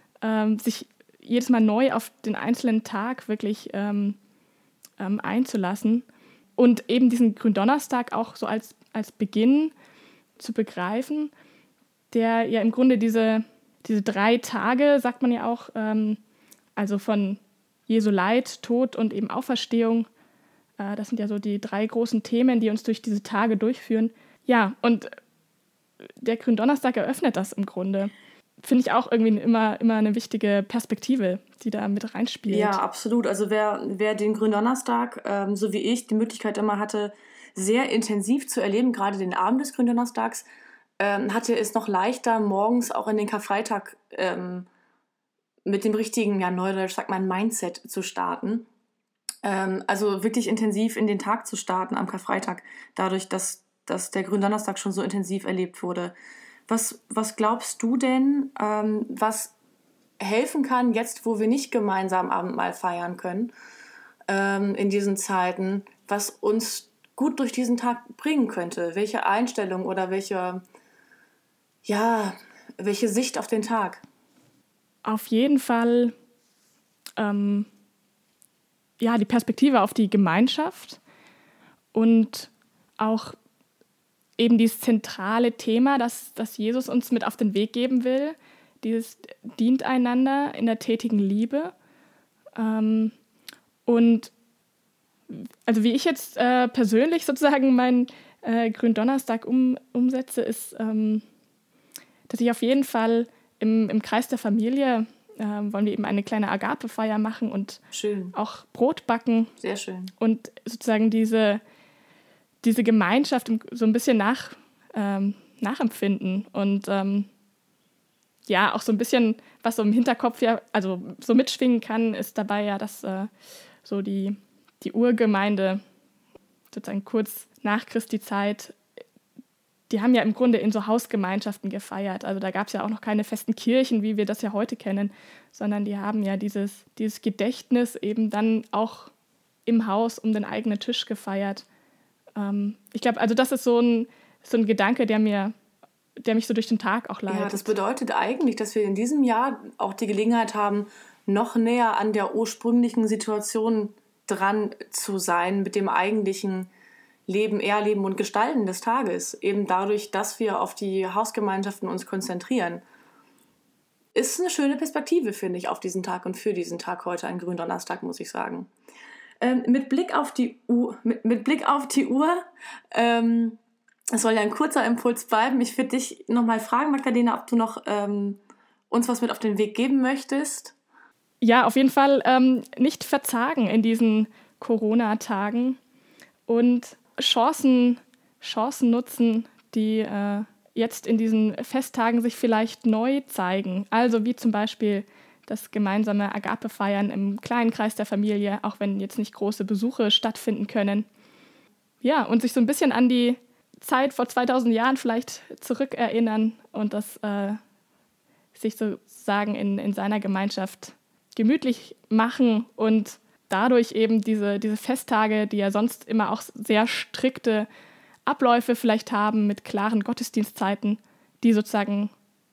ähm, sich jedes Mal neu auf den einzelnen Tag wirklich ähm, ähm, einzulassen und eben diesen Gründonnerstag auch so als, als Beginn zu begreifen der ja im Grunde diese, diese drei Tage, sagt man ja auch, ähm, also von Jesu Leid, Tod und eben Auferstehung, äh, das sind ja so die drei großen Themen, die uns durch diese Tage durchführen. Ja, und der Gründonnerstag eröffnet das im Grunde. Finde ich auch irgendwie immer, immer eine wichtige Perspektive, die da mit reinspielt. Ja, absolut. Also wer, wer den Gründonnerstag, ähm, so wie ich, die Möglichkeit immer hatte, sehr intensiv zu erleben, gerade den Abend des Gründonnerstags, ähm, hatte es noch leichter, morgens auch in den Karfreitag ähm, mit dem richtigen, ja, Neudeutsch sagt man, Mindset zu starten. Ähm, also wirklich intensiv in den Tag zu starten am Karfreitag, dadurch, dass, dass der Gründonnerstag schon so intensiv erlebt wurde. Was, was glaubst du denn, ähm, was helfen kann, jetzt, wo wir nicht gemeinsam Abendmahl feiern können, ähm, in diesen Zeiten, was uns gut durch diesen Tag bringen könnte? Welche Einstellung oder welche ja, welche Sicht auf den Tag? Auf jeden Fall ähm, ja, die Perspektive auf die Gemeinschaft und auch eben dieses zentrale Thema, das, das Jesus uns mit auf den Weg geben will, dieses dient einander in der tätigen Liebe. Ähm, und also wie ich jetzt äh, persönlich sozusagen meinen äh, Gründonnerstag um, umsetze, ist ähm, dass ich auf jeden Fall im, im Kreis der Familie äh, wollen wir eben eine kleine Agapefeier machen und schön. auch Brot backen. Sehr schön. Und sozusagen diese, diese Gemeinschaft so ein bisschen nach, ähm, nachempfinden und ähm, ja, auch so ein bisschen, was so im Hinterkopf ja, also so mitschwingen kann, ist dabei ja, dass äh, so die, die Urgemeinde sozusagen kurz nach Christi Zeit die haben ja im Grunde in so Hausgemeinschaften gefeiert. Also da gab es ja auch noch keine festen Kirchen, wie wir das ja heute kennen, sondern die haben ja dieses, dieses Gedächtnis eben dann auch im Haus um den eigenen Tisch gefeiert. Ähm, ich glaube, also das ist so ein, so ein Gedanke, der mir der mich so durch den Tag auch leitet. Ja, das bedeutet eigentlich, dass wir in diesem Jahr auch die Gelegenheit haben, noch näher an der ursprünglichen Situation dran zu sein, mit dem eigentlichen Leben, Erleben und Gestalten des Tages, eben dadurch, dass wir auf die Hausgemeinschaften uns konzentrieren. Ist eine schöne Perspektive, finde ich, auf diesen Tag und für diesen Tag heute, ein Gründonnerstag, muss ich sagen. Ähm, mit, Blick auf die Uhr, mit, mit Blick auf die Uhr, ähm, es soll ja ein kurzer Impuls bleiben. Ich würde dich nochmal fragen, Magdalena, ob du noch ähm, uns was mit auf den Weg geben möchtest. Ja, auf jeden Fall ähm, nicht verzagen in diesen Corona-Tagen und Chancen, Chancen nutzen, die äh, jetzt in diesen Festtagen sich vielleicht neu zeigen. Also wie zum Beispiel das gemeinsame Agape-Feiern im kleinen Kreis der Familie, auch wenn jetzt nicht große Besuche stattfinden können. Ja, und sich so ein bisschen an die Zeit vor 2000 Jahren vielleicht zurückerinnern und das äh, sich sozusagen in, in seiner Gemeinschaft gemütlich machen und dadurch eben diese, diese Festtage, die ja sonst immer auch sehr strikte Abläufe vielleicht haben mit klaren Gottesdienstzeiten, die sozusagen